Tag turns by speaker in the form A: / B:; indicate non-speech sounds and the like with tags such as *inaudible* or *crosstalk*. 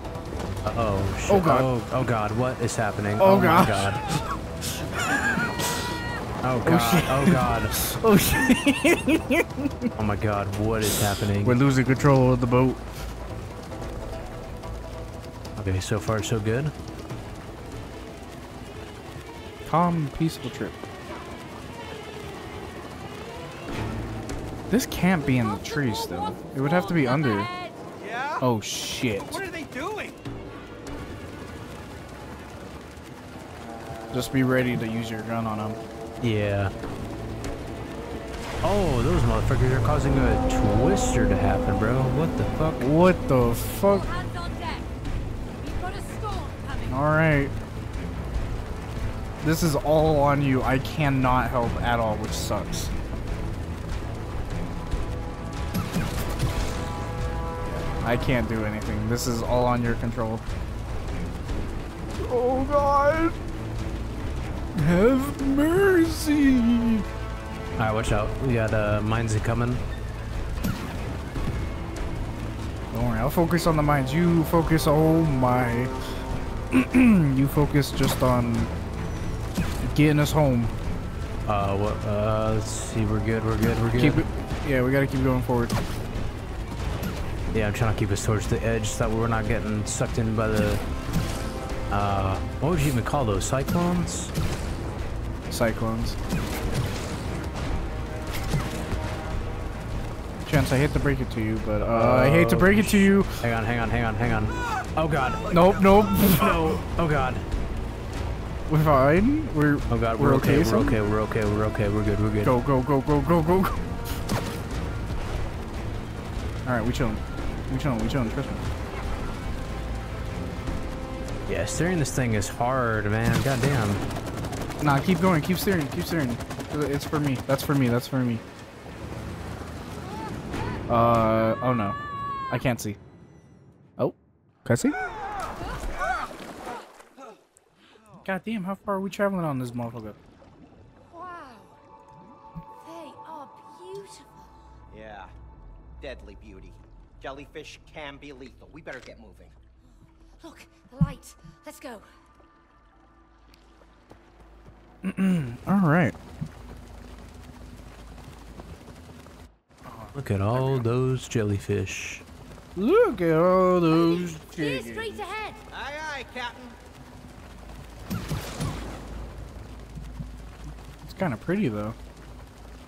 A: Uh oh. Shit.
B: Oh, God.
A: Oh, oh god. What is happening?
B: Oh,
A: my
B: gosh.
A: god. *laughs* Oh god.
B: shit.
A: Oh god. *laughs*
B: Oh shit!
A: Oh my god. What is happening?
B: We're losing control of the boat.
A: Okay, so far so good.
B: Calm, peaceful trip. This can't be in the trees though. It would have to be under.
C: Yeah?
B: Oh shit.
C: What are they doing?
B: Just be ready to use your gun on them.
A: Yeah. Oh, those motherfuckers are causing a twister to happen, bro. What the fuck?
B: What the fuck?
D: Hands on deck. We've got a storm coming.
B: Alright. This is all on you. I cannot help at all, which sucks. I can't do anything. This is all on your control. Oh god. Have mercy.
A: Alright, watch out. We got uh, mines coming.
B: Don't worry, I'll focus on the mines. You focus, oh my. *clears throat* you focus just on getting us home.
A: Uh, what? Uh, let's see. We're good. We're good. We're good.
B: Keep it. Yeah, we gotta keep going forward.
A: Yeah, I'm trying to keep us towards the edge so that we're not getting sucked in by the. Uh, what would you even call those? Cyclones?
B: Cyclones. Chance, I hate to break it to you, but uh, I hate to break it to you.
A: Hang on, hang on, hang on, hang on. Oh god.
B: Nope, nope.
A: No. Oh god.
B: We're fine. We're
A: Oh god,
B: We're
A: we're,
B: okay,
A: okay, we're okay, we're okay, we're okay, we're good, we're good.
B: go, go, go, go, go, go, go. All right, we chilling. We chilling. We chilling. Trust me.
A: Yeah, steering this thing is hard, man. God damn.
B: Nah, keep going. Keep steering. Keep steering. It's for me. That's for me. That's for me. Uh oh no, I can't see. Oh, can I see? God damn, how far are we traveling on this motherfucker?
D: Wow. They are beautiful.
C: Yeah. Deadly beauty. Jellyfish can be lethal. We better get moving.
D: Look, the light. Let's go. *clears throat*
B: All right.
A: Look at all those jellyfish.
B: Look at all those
D: Steer
B: chickens.
D: straight ahead.
C: Aye, aye, Captain.
B: It's kind of pretty though.